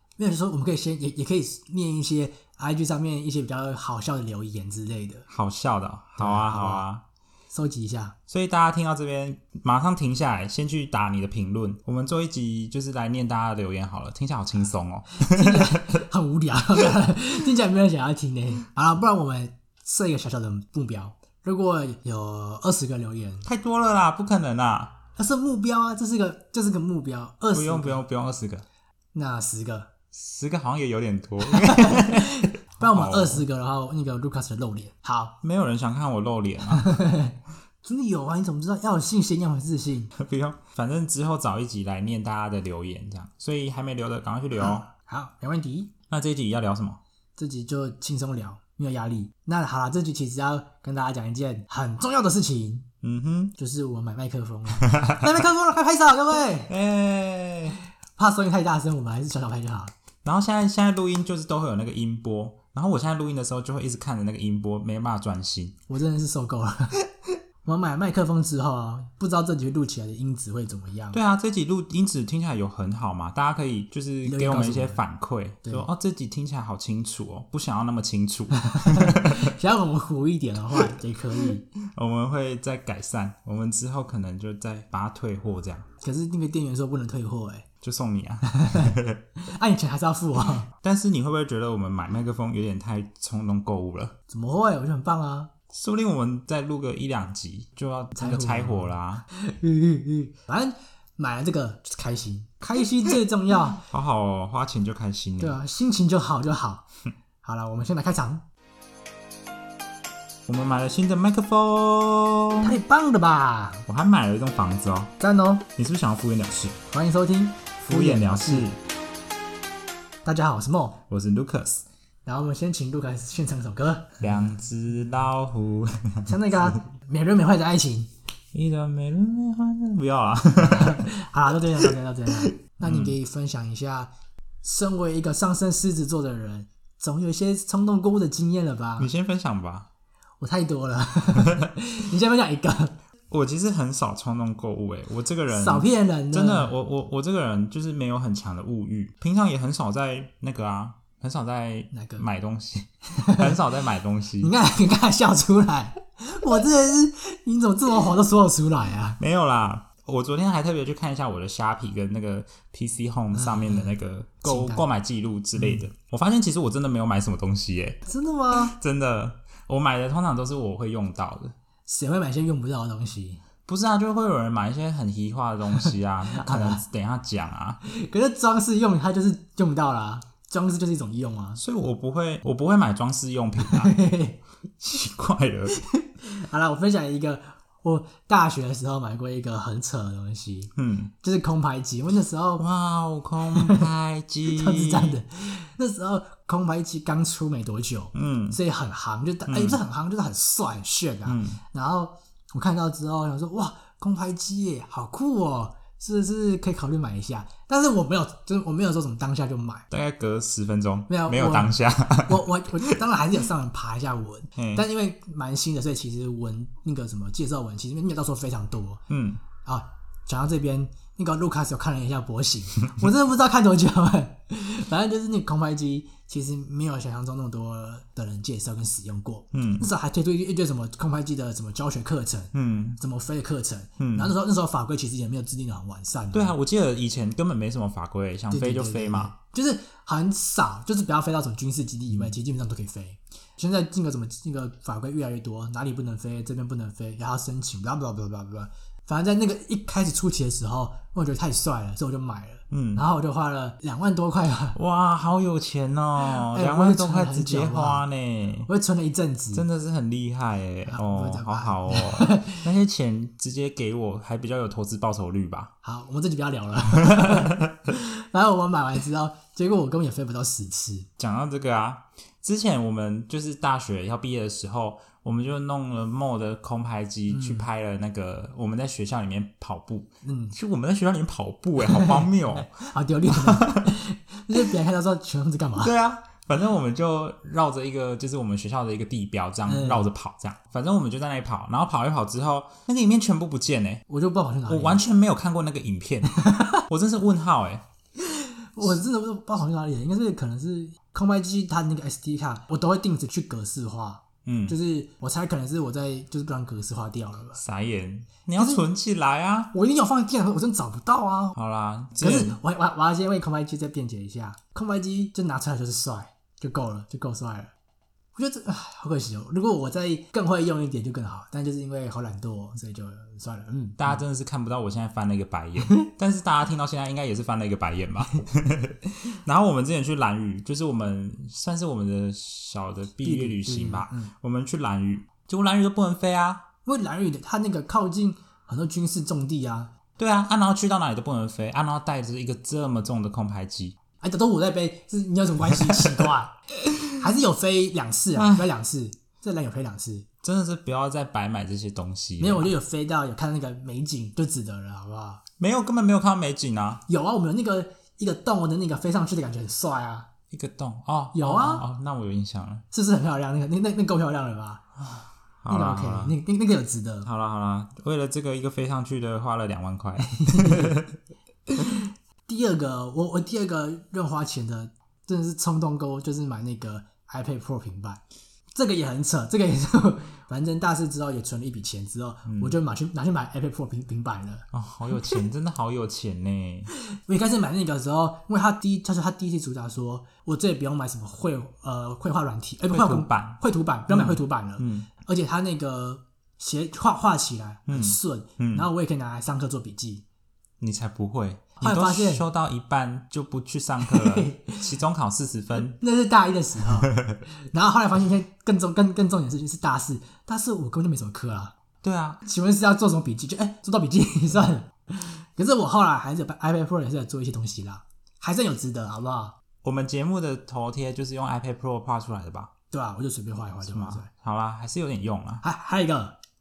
没有就说我们可以先也也可以念一些 IG 上面一些比较好笑的留言之类的，好笑的哦、好啊，好啊。收集一 下。所以大家听到这边，马上停下来，先去打你的评论。我们做一集就是来念大家的留言好了，听起来好轻松哦。很无聊， 听起来没有人想要听呢。好了，不然我们设一个小小的目标，如果有二十个留言，太多了啦，不可能啦，那是目标啊，这是个这是个目标，二不十用不用不用二十个，那十个，十个好像也有点多。 不然我们好哦二十个，然后那个 Lucas 的露脸。好，没有人想看我露脸啊，真的有啊？你怎么知道？要有信心，要有自信。 不用，反正之后找一集来念大家的留言这样。所以还没留的，赶快去留哦。好，没问题。那这一集要聊什么？这集就轻松聊，没有压力。那好了，这集其实要跟大家讲一件很重要的事情，嗯哼，就是我买麦克风了，买麦克风了，快拍手，各位！哎、怕声音太大声，我们还是小小拍就好。然后现在现在录音就是都会有那个音波，然后我现在录音的时候就会一直看着那个音波，没办法专心。我真的是受够了。 我买麦克风之后啊，不知道这集录起来的音质会怎么样。对啊，这集录音质听起来有很好嘛，大家可以就是给我们一些反馈，留言告诉我们说哦这集听起来好清楚哦，不想要那么清楚，想要我们糊一点的话也可以，我们会再改善，我们之后可能就再把它退货这样，可是那个店员说不能退货、欸，就送你啊。哎，按以前还是要付哦。但是你会不会觉得我们买麦克风有点太冲动购物了？怎么会？我觉得很棒啊。 说不定我们再录个一两集就要那个拆伙啦，嗯嗯嗯，反正买了这个就是开心，开心最重要。好好哦，花钱就开心对了。啊，心情就好就好。好了，我们先来开场，我们买了新的麦克风，太棒了吧？我还买了一栋房子哦。赞哦！你是不是想要敷衍了事？欢迎收听，敷衍了事，嗯大家好，我是梦。我是 Lucas。然后我们先请 Lucas 献唱一首歌，两只老虎， 像那个啊、美轮美奂的爱情。一朵美轮美奂的不要啊！ 好，到这边，到这边，到这嗯边。那你可以分享一下，身为一个上升狮子座的人，总有一些冲动购物的经验了吧你？先分享吧。我太多了， 你先分享一个，我其实很少冲动购物，欸诶，我这个人少骗人嗯真的，我我我这个人就是没有很强的物欲，平常也很少在那个啊，很少在哪个嗯买东西， 很少在买东你西。看，你看，笑出来，我真的是，你怎么这么好都说得出来啊？ 没有啦，我昨天还特别去看一下我的虾皮跟那个 PC Home 上面的那个购嗯清单嗯购买记录之类的，我发现其实我真的没有买什么东西耶、真的吗？真的，我买的通常都是我会用到的。谁会买些用不到的东西？不是啊，就会有人买一些很奇化的东西 啊，那可能嗯等一下讲啊，可是装饰用它就是用不到啦，装饰就是一种用啊。所以我不会，我不会买装饰用品 啊，奇怪了，好了，我分享一个，我大学的时候买过一个很扯的东西，嗯，就是空拍机。我那时候哇，空拍 机，超智障的。那时候空白机刚出没多久，嗯所以很行，就哎、不是很行，就是很帅很炫啊。嗯然后我看到之后想说，哇，空拍机耶，好酷哦，是不是可以考虑买一下？但是我没有，就是我没有说什么当下就买，大概隔十分钟，没有没有我当下， 我我我当然还是有上网爬一下文嗯，但因为蛮新的，所以其实文那个什么介绍文其实没有到说非常多嗯，啊。讲到这边，那个卢卡斯有看了一下 波形，我真的不知道看多久哎、反正就是那个空拍机，其实没有想象中那么多的人介绍跟使用过。嗯那时候还推出一堆什么空拍机的什么教学课程，嗯，怎么飞的课程。嗯然后那时候那时候法规其实也没有制定的很完善、对啊，我记得以前根本没什么法规，想对，飞对就飞嘛，，对对对就是很少，就是不要飞到什么军事基地以外，其实基本上都可以飞。现在那个什么那个法规越来越多，哪里不能飞，这边不能飞，然后申请，blah blah blah blah blah。反正在那个一开始初期的时候，我觉得太帅了，所以我就买了。嗯然后我就花了两万多块吧， 哇，好有钱哦，哎两我万也多存块了直很久接啊花呢。我就存了一阵子。真的是很厉害哎、啊不会哦，讲好吧好哦， 那些钱直接给我，还比较有投资报酬率吧？好，我们这集不要聊 了。然后我们买完之后，结果我根本也飞不到十次，讲到这个啊，之前我们就是大学要毕业的时候，我们就弄了 MO 的空拍机去拍了那个我们在学校里面跑步。嗯，其实我们在学校里面跑步、欸，哎，好荒谬、 哦。好丢脸哦， 就是别人看到说全部在干嘛？对啊，反正我们就绕着一个，就是我们学校的一个地标，这样嗯绕着跑，这样。反正我们就在那里跑，然后跑一跑之后，那个影片全部不见哎、我就不知道跑去哪里我了，完全没有看过那个影片， 我真是问号哎、我真的不知道跑去哪里了，应该是可能是空白机它那个 SD 卡，我都会定时去格式化，嗯就，是我猜可能是我在就是不然格式化掉了吧，傻眼，你要存起来啊！我一定有放电脑，我真的找不到啊。好啦，可之是前我我我要先为空白机再辩解一下，空白机就拿出来就是帅就够了，就够帅了。我觉得这唉好可惜哦，如果我再更会用一点就更好，但就是因为好懒惰哦、所以就算了。嗯，大家真的是看不到我现在翻了一个白眼， 但是大家听到现在应该也是翻了一个白眼吧。 然后我们之前去兰屿，就是我们算是我们的小的毕业旅行吧，嗯，我们去兰屿，结果兰屿都不能飞啊。因为蓝屿的它那个靠近很多军事重地啊，对啊，啊，然后去到哪里都不能飞，啊，然后带着一个这么重的空拍机，哎，都我在飞，是你有什么 关系？奇怪，还是有飞两次啊，飞两次，这蓝有飞两次，真的是不要再白买这些东西了。没有我就有飞到有看那个美景就值得了，好不好？没有，根本没有看到美景啊，有啊，我们有那个一个洞的那个飞上去的感觉很帅啊，一个洞哦，有啊哦，哦那我有印象了。是不是很漂亮？那个那那那够漂亮了吧？那好个啦 OK，好啦那那那个有值得。好啦好啦，为了这个一个飞上去的花了两万块， 第二个，我我第二个乱花钱的真的是冲动购物，就是买那个 iPad Pro 平板，这个也很扯，这个也是 我反正大四之后也存了一笔钱之后，嗯我就拿去拿去买 iPad Pro 平平板了。哦，好有钱，真的好有钱呢。我一开始买那个时候，因为他第一，他说他第一次主打说，我这也不用买什么绘呃绘画软体，哎、不绘画图板，绘图板不要买绘图板了，嗯而且它那个写画画起来很顺，嗯然后我也可以拿来上课做笔记。你才不会，后你来都发现修到一半就不去上课 了，期中考四十分，那是大一的时 候，然后后来发现一件更重、更更重点的事情是大四，大四我根本就没什么课啊。对啊，请问是要做什么笔记？就哎、做到笔记 算了。可是我后来还是有 iPad Pro 也是有做一些东西啦，还是有值得，好不好？我们节目的头贴就是用 iPad Pro 画出来的吧？对吧、我就随便画一画就是画出来吗。？好啦，还是有点用啦。还啊还有一个，